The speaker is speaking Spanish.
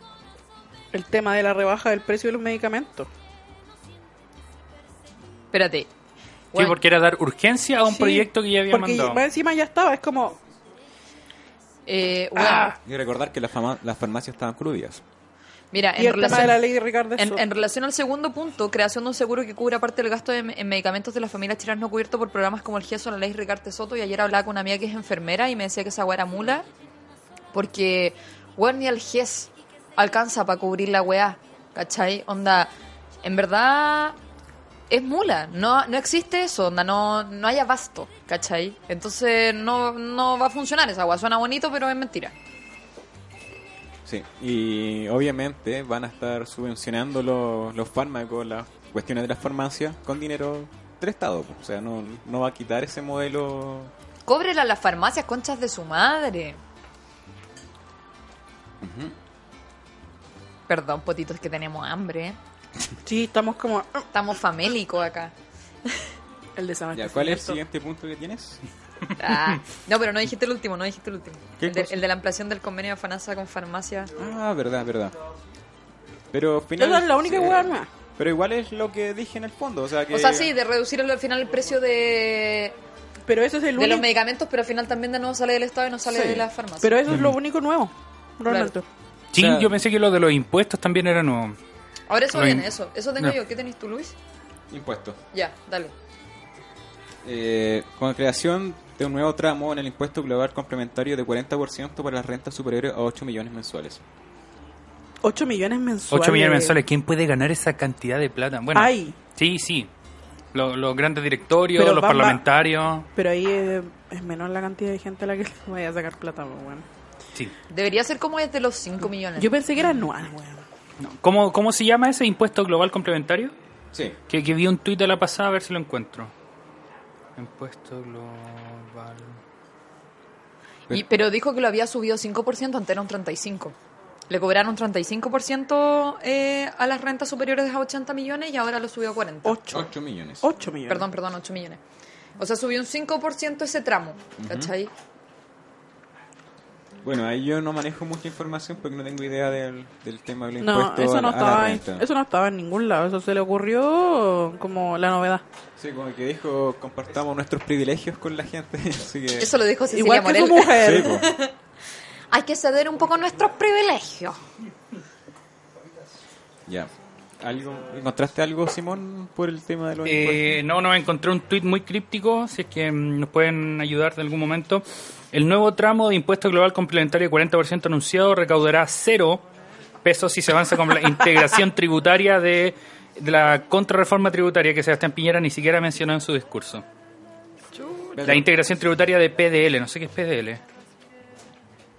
el tema de la rebaja del precio de los medicamentos. Espérate. Sí, Weón, porque era dar urgencia a un Sí, proyecto que ya había porque mandado. más encima ya estaba, es como. eh, weón, y recordar que las, fama- las farmacias estaban crudas. Mira, Y el en tema de relación, la ley de Ricardo en, Soto. en relación al segundo punto, creación de un seguro que cubra parte del gasto en, en medicamentos de las familias chilenas no cubierto por programas como el GESO, la ley Ricarte Soto, y ayer hablaba con una amiga que es enfermera y me decía que esa weá era mula, porque weón ni el GES alcanza para cubrir la weá, ¿cachai? Onda, en verdad es mula, no, no existe eso, onda, no, no hay abasto, ¿cachai? Entonces no, no va a funcionar esa weá, suena bonito pero es mentira. Sí, y obviamente van a estar subvencionando los, los fármacos, las cuestiones de las farmacias con dinero del Estado. po. O sea, no, no va a quitar ese modelo. Cóbrela a las farmacias, conchas de su madre. Perdón, potitos, que tenemos hambre. ¿eh? Sí, estamos como. ah, Estamos famélicos acá. El desamor. Ya, ¿Cuál es el siguiente punto que tienes? Ah. No, pero no dijiste el último, no dijiste el último. ¿Qué El de, cosa? el de la ampliación del convenio de FANASA con farmacia. Ah, verdad, verdad. Pero final, Esa es la única sí, hueá nueva. Pero igual es lo que dije en el fondo. O sea, que O sea, sí, de reducir el- al final el precio de, Pero eso es el de los único- medicamentos, pero al final también de nuevo sale del Estado y no sale Sí, de las farmacias. Pero eso es lo único nuevo, Roberto. Sí, O sea- yo pensé que lo de los impuestos también era nuevo. Ahora eso Lo viene, mismo. eso. Eso tengo No. yo. ¿Qué tenés tú, Luis? Impuestos. Ya, dale. Eh, con la creación de un nuevo tramo en el impuesto global complementario de 40% para las rentas superiores a 8 millones mensuales. 8 millones mensuales. 8 millones mensuales. ¿Quién puede ganar esa cantidad de plata? Bueno, Ay. sí, sí. Lo- los grandes directorios, Pero los van- parlamentarios. Pero ahí eh, es menor la cantidad de gente a la que le vaya a sacar plata, pues, weón. Sí. Debería ser como desde los 5 millones. Yo pensé que era anual, weón. No. ¿Cómo, ¿Cómo se llama ese impuesto global complementario? Sí. Que, que vi un tuit de la pasada, a ver si lo encuentro. Impuesto global. Y- pero dijo que lo había subido 5%, antes era un 35%. Le cobraron 35% eh, a las rentas superiores a 80 millones y ahora lo subió a 40. 8. 8 millones. 8 millones. Perdón, perdón, 8 millones. O sea, subió un 5% ese tramo, ¿cachai? Eh, Bueno, ahí yo no manejo mucha información porque no tengo idea del, del tema del No, impuesto eso a, no, la- a la estaba en, renta. eso no estaba en ningún lado. Eso se le ocurrió como la novedad. Sí, como que dijo, compartamos nuestros privilegios con la gente. Así que... Eso lo dijo Cecilia Igual que Morel. su mujer. Sí, pues. po. Hay que ceder un poco nuestros privilegios. Ya. ¿Algo, ¿Encontraste algo, Simón, por el tema de los Eh, no, no, encontré un tuit muy críptico, si es que mm, nos pueden ayudar de algún momento. El nuevo tramo de impuesto global complementario de 40% anunciado recaudará cero pesos si se avanza con la integración tributaria de, de la contrarreforma tributaria que Sebastián Piñera ni siquiera mencionó en su discurso. impuestos? La integración tributaria de PDL, no sé qué es PDL.